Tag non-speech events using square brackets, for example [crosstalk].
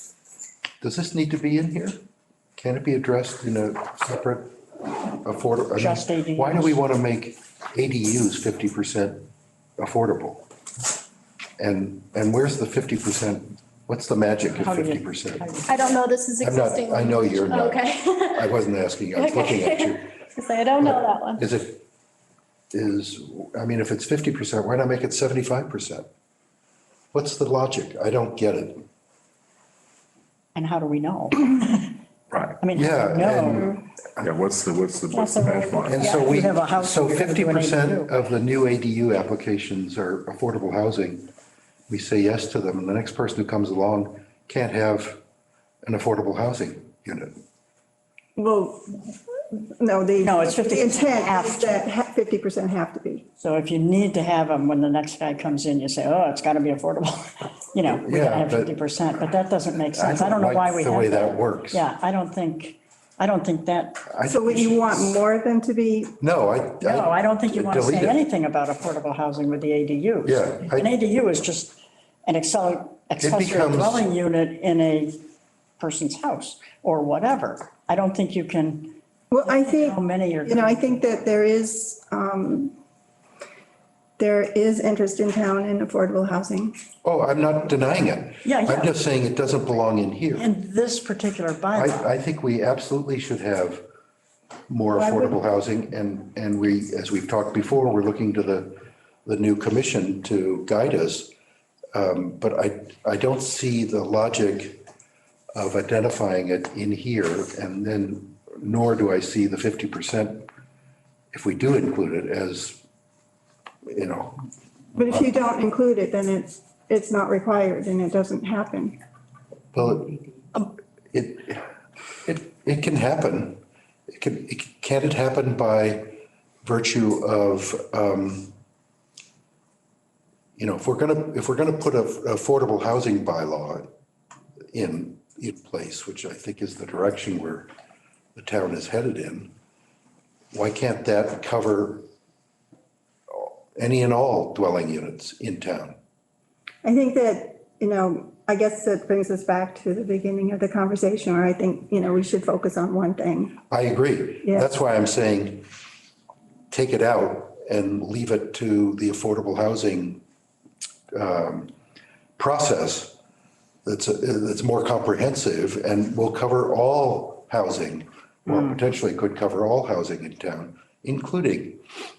Does this need to be in here? Can it be addressed in a separate affordable? Just ADUs. Why do we want to make ADUs fifty percent affordable? And, and where's the fifty percent? What's the magic of How did fifty it- percent? I don't know this is I'm not, existing. I know you're not. Okay. I wasn't asking, I was looking at you. [laughs] Okay. Just say, I don't know that one. Is it, is, I mean, if it's fifty percent, why not make it seventy-five percent? What's the logic? I don't get it. And how do we know? Right. I mean, how do we Yeah, know? Yeah, what's the, what's the, what's the That's a really benchmark? And Yeah, so if you we, have a house, so you're gonna fifty do an percent ADU. of the new ADU applications are affordable housing. We say yes to them, and the next person who comes along can't have an affordable housing unit. Well, no, the. No, it's 50% The intent is have to. that fifty percent have to be. So if you need to have them, when the next guy comes in, you say, oh, it's gotta be affordable. [laughs] You know, we Yeah, gotta have but- fifty percent, but that doesn't make sense. I don't know like why we The way have that that. works. Yeah, I don't think, I don't think that, I- So would you want more of them to be, No, I. no, I don't think you wanna Delete say it. anything about affordable housing with the ADU. Yeah, I- An ADU is just an accel- accessory becomes- dwelling unit in a person's house or whatever. I don't think you can, well, I think. how many are. You know, I think that there is, um, there is interest in town in affordable housing. Oh, I'm not denying it. Yeah, I'm yeah. just saying it doesn't belong in here. In this particular bylaw. I, I think we absolutely should have more Why wouldn't- affordable housing and, and we, as we've talked before, we're looking to the, the new commission to guide us. Um, But I, I don't see the logic of identifying it in here and then, nor do I see the fifty percent, if we do include it as, you know, But if you don't include it, then it's, it's not required and it doesn't happen. Well, it, it, it can happen. It can, it- can it happen by virtue of, um, you know, if we're gonna, if we're gonna put a affordable housing bylaw in, in place, which I think is the direction where the town is headed in, why can't that cover any and all dwelling units in town? I think that, you know, I guess that brings us back to the beginning of the conversation where I think, you know, we should focus on one thing. I agree. Yeah. That's why I'm saying, take it out and leave it to the affordable housing um, process that's, that's more comprehensive and will cover all housing, or potentially could cover all housing in town, including,